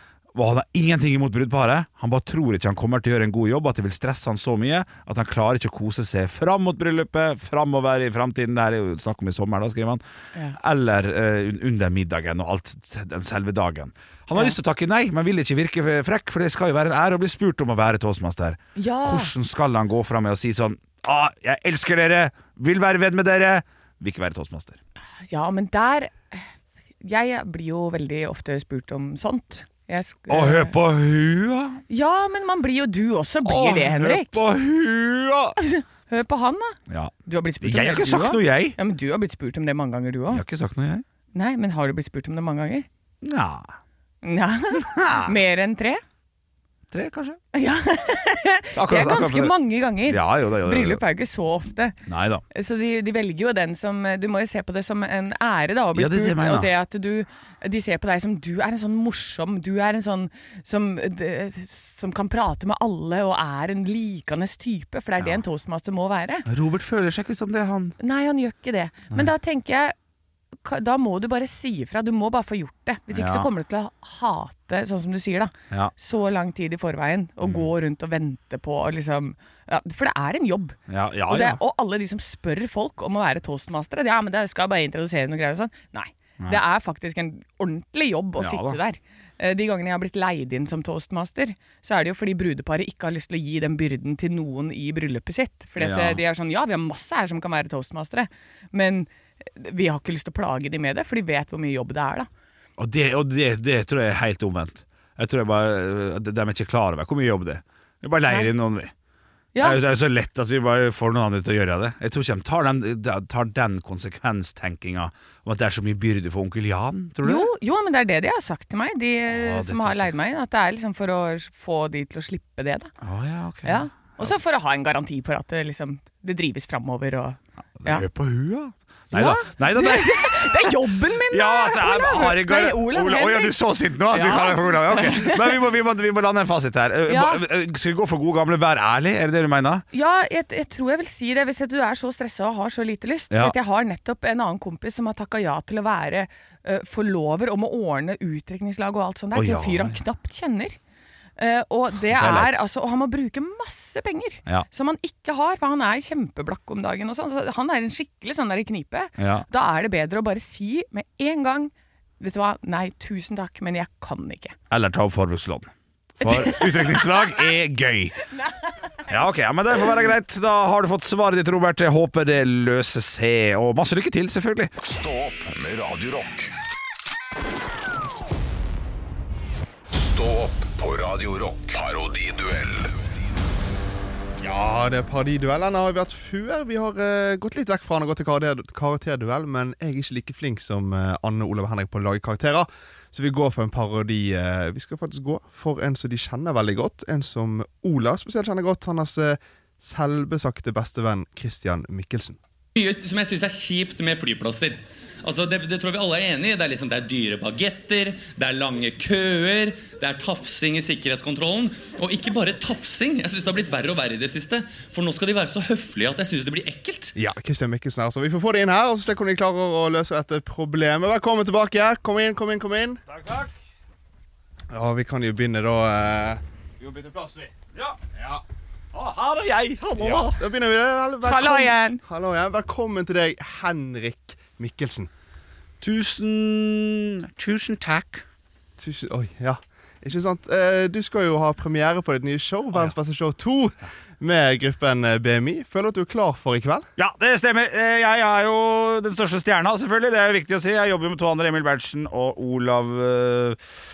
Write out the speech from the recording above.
Og han har ingenting imot bruddparet. Han bare tror ikke han kommer til å gjøre en god jobb, at det vil stresse han så mye at han klarer ikke å kose seg fram mot bryllupet, framover i framtiden. Det her er jo snakk om i sommer, da, skriver han. Eller eh, un- under middagen og alt den selve dagen. Han har lyst til å takke nei, men vil ikke virke frekk, for det skal jo være en ære å bli spurt om å være toastmaster. Ja. Hvordan skal han gå fram med å si sånn ah, 'Jeg elsker dere, vil være venn med dere', vil ikke være toastmaster. ja, men der Jeg blir jo veldig ofte spurt om sånt. Jeg sk- Å, hør på hua! Ja, men man blir jo du også, blir det, Henrik. Hør på hua! Hør på han, da. Ja. Du har blitt spurt om Jeg har det, ikke du sagt også. noe, jeg. Ja, men Du har blitt spurt om det mange ganger, du Jeg òg. har ikke sagt noe, jeg. Nei, men har du blitt spurt om det mange ganger? Nja Nei. Mer enn tre? Tre, kanskje. Ja. Akkurat, Det er akkurat ganske for- mange ganger. Ja, jo da, jo da, jo da. Bryllup er jo ikke så ofte. Nei da. Så de, de velger jo den som Du må jo se på det som en ære, da, å bli Ja, det er det jeg spurt. mener. Og det at du De ser på deg som du er en sånn morsom Du er en sånn som, de, som kan prate med alle og er en likende type, for det er det en toastmaster må være. Robert føler seg ikke som det, han. Nei, han gjør ikke det. Men da tenker jeg ka- da må du bare si ifra. Du må bare få gjort det. Hvis ikke Ja. så kommer du til å hate, sånn som du sier, da. Ja. Mm. Så lang tid i forveien. Og gå rundt og vente på og liksom ja, For det er en jobb. Ja, ja, og, det, ja. og alle de som spør folk om å være toastmaster Ja, men det skal jeg bare introdusere noe greier og sånn. Nei. Det er faktisk en ordentlig jobb å Ja sitte da. der. Eh, De gangene jeg har blitt leid inn som toastmaster, så er det jo fordi brudeparet ikke har lyst til å gi den byrden til noen i bryllupet sitt. Fordi at Ja. de er sånn Ja, vi har masse her som kan være toastmastere, men eh, vi har ikke lyst til å plage de med det, for de vet hvor mye jobb det er, da. Og, det, og det, det tror jeg er helt omvendt. Jeg tror jeg bare eh, De de er ikke klar over hvor mye jobb det er. Vi bare leier inn noen, vi. Ja, Det er jo- det er jo så lett at vi bare får noen andre til å gjøre det. Jeg tror ikke de tar den, de tar den konsekvenstenkinga om at det er så mye byrde for onkel Jan, tror du? jo, jo, men det er det de har sagt til meg, de eh, Å, det som tror har jeg. leid meg inn. At det er liksom for å få de til å slippe det, da. Å, ja, ok. Ja. Og så for å ha en garanti på at det, liksom, det drives framover og ja. Hør på hua! Nei Ja. da. Nei da, nei. Det er jobben min! Ja, da, at det er Olav. Are Gar- Nei, Olav Olav- Å ja, du Henrik. er så sint nå at du Ja. kaller meg for Olav. Ja, ok. Men vi må, vi, må, vi må lande en fasit her. Eh, Ja. ba- eh, Skal vi gå for gode gamle 'vær ærlig'? Er det det du mener? Ja, jeg, jeg tror jeg vil si det, hvis at du er så stressa og har så lite lyst. Ja. For at jeg har nettopp en annen kompis som har takka ja til å være eh, forlover og må ordne utdrikningslag og alt sånt der, Å, til ja. en fyr han knapt kjenner. Eh, og det, er er, leit. altså Og han må bruke masse penger Ja. som han ikke har, for han er kjempeblakk om dagen og sånn. Så han er en skikkelig sånn der i knipe. Ja. Da er det bedre å bare si med en gang Vet du hva, nei, tusen takk, men jeg kan ikke. Eller ta opp forbrukslån. For utdrikningslag er gøy. Ja, ok, ja, men Det får være greit. Da har du fått svaret ditt, Robert. Jeg håper det løser seg. Og masse lykke til, selvfølgelig. Stå opp med Radio Rock Stå opp på Radio Rock Parodiduell Ja, det er parodiduellen har vi vært før. Vi har eh, gått litt vekk fra han og gått til karakter, karakterduell, men jeg er ikke like flink som eh, Anne Olav og Henrik på å lage karakterer. Så vi går for en parodi. eh, vi skal faktisk gå for en som de kjenner veldig godt. En som Ola spesielt kjenner godt. Hans eh, selvbesagte bestevenn Christian Mikkelsen. mye som jeg syns er kjipt med flyplasser. Altså, det, det tror jeg vi alle er enig i. Det er, liksom, det er dyre bagetter, det er lange køer, det er tafsing i sikkerhetskontrollen. Og ikke bare tafsing. Jeg syns det har blitt verre og verre i det siste. For nå skal de være så høflige at jeg syns det blir ekkelt. Ja, Christian Mikkelsen her, så vi får få det inn her og så se om de klarer å løse dette problemet. Velkommen tilbake. Kom inn, kom inn, kom inn. Takk, takk. Ja, Vi kan jo begynne, da. eh, Vi må bytte plass, vi. her er jeg! Hallo! Ja, da begynner vi. Vel- velkommen- Hallo igjen. Hallo igjen. Velkommen til deg, Henrik Mikkelsen. Tusen Tusen takk. Tusen, oi, ja. Ikke sant? Eh, Du skal jo ha premiere på ditt nye show, Verdens beste show 2, med gruppen eh, BMI. Føler du at du er klar for i kveld? Ja, det stemmer. Eh, Jeg er jo den største stjerna, selvfølgelig. Det er jo viktig å si. Jeg jobber jo med to andre, Emil Berntsen og Olav eh,